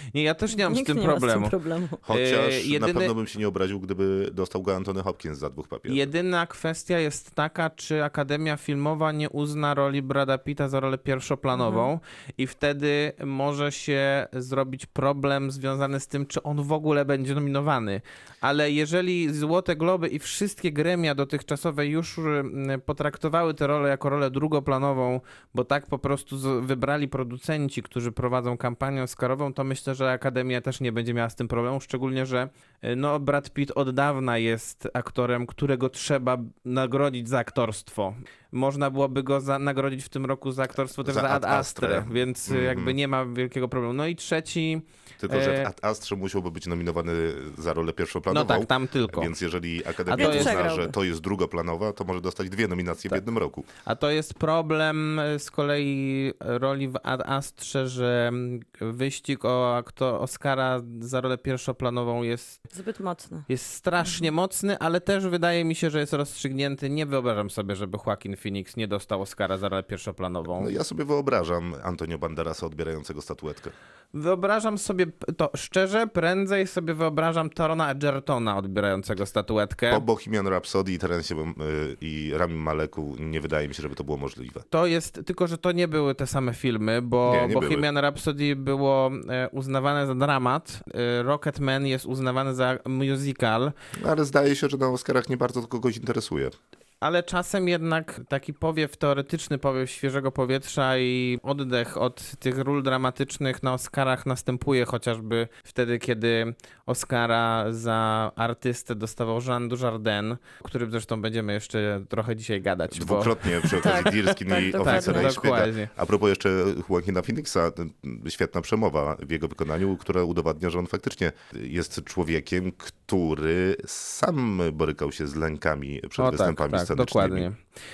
Nie, ja też nie mam Nikt z tym nie problemu. Ma z tym problemu. Chociaż Yy, jedyny- na pewno bym się nie obraził, gdyby dostał go Anthony Hopkins za dwóch papierów. Jedyna kwestia jest taka, czy Akademia Filmowa nie uzna roli Brada Pitta za rolę pierwszoplanową i wtedy może się zrobić problem związany z tym, czy on w ogóle będzie nominowany. Ale jeżeli Złote Globy i wszystkie gremia dotychczasowe już mm, potraktowały tę rolę jako rolę drugoplanową, bo tak po prostu wybrali producenci, którzy prowadzą kampanię Oscarową, to myślę, że Akademia też nie będzie miała z tym problemu, szczególnie, że y, no, Brad Pitt od dawna jest aktorem, którego trzeba nagrodzić za aktorstwo. Można byłoby go za, nagrodzić w tym roku za aktorstwo też Za za, Ad Astra, Astra. więc Mhm. jakby nie ma wielkiego problemu. No i trzeci, Tylko, że e, w Ad Astrze musiałby być nominowany za rolę pierwszoplanową. no tak, tam tylko. Więc jeżeli Akademia to jest- uzna, Przegrałby. że to jest drugoplanowa, to może dostać dwie nominacje w jednym roku. A to jest problem y, z kolei roli w Ad Astrze, że mm, wyścig o aktor Oscara za rolę pierwszoplanową jest, Zbyt mocny. jest strasznie mocny, ale też wydaje mi się, że jest rozstrzygnięty. Nie wyobrażam sobie, żeby Joaquin Phoenix nie dostał Oscara za rolę pierwszoplanową. No, ja sobie wyobrażam Antonio Banderasa odbierającego statuetkę. Wyobrażam sobie to szczerze, prędzej sobie wyobrażam Torona Edgertona odbierającego statuetkę. Po Bohemian Rhapsody i Terence y, i Rami Maleku nie wydaje mi się, żeby to było możliwe. To jest, tylko że to nie były te same filmy, bo Nie, nie Bohemian Rhapsody było e, uznawane za dramat, e, Rocketman jest uznawany za musical, Ale zdaje się, że na Oscarach nie bardzo to kogoś interesuje. Ale czasem jednak taki powiew teoretyczny, powiew świeżego powietrza i oddech od tych ról dramatycznych na Oscarach następuje chociażby wtedy, kiedy Oscara za artystę dostawał Jean Dujardin, o którym zresztą będziemy jeszcze trochę dzisiaj gadać. bo- Dwukrotnie przy okazji Tak, Dirskin tak, i dokładnie. Oficera i Szpiega. Dokładnie. A propos jeszcze Joaquina Phoenixa, świetna przemowa w jego wykonaniu, która udowadnia, że on faktycznie jest człowiekiem, który sam borykał się z lękami przed O, występami tak, dokładnie.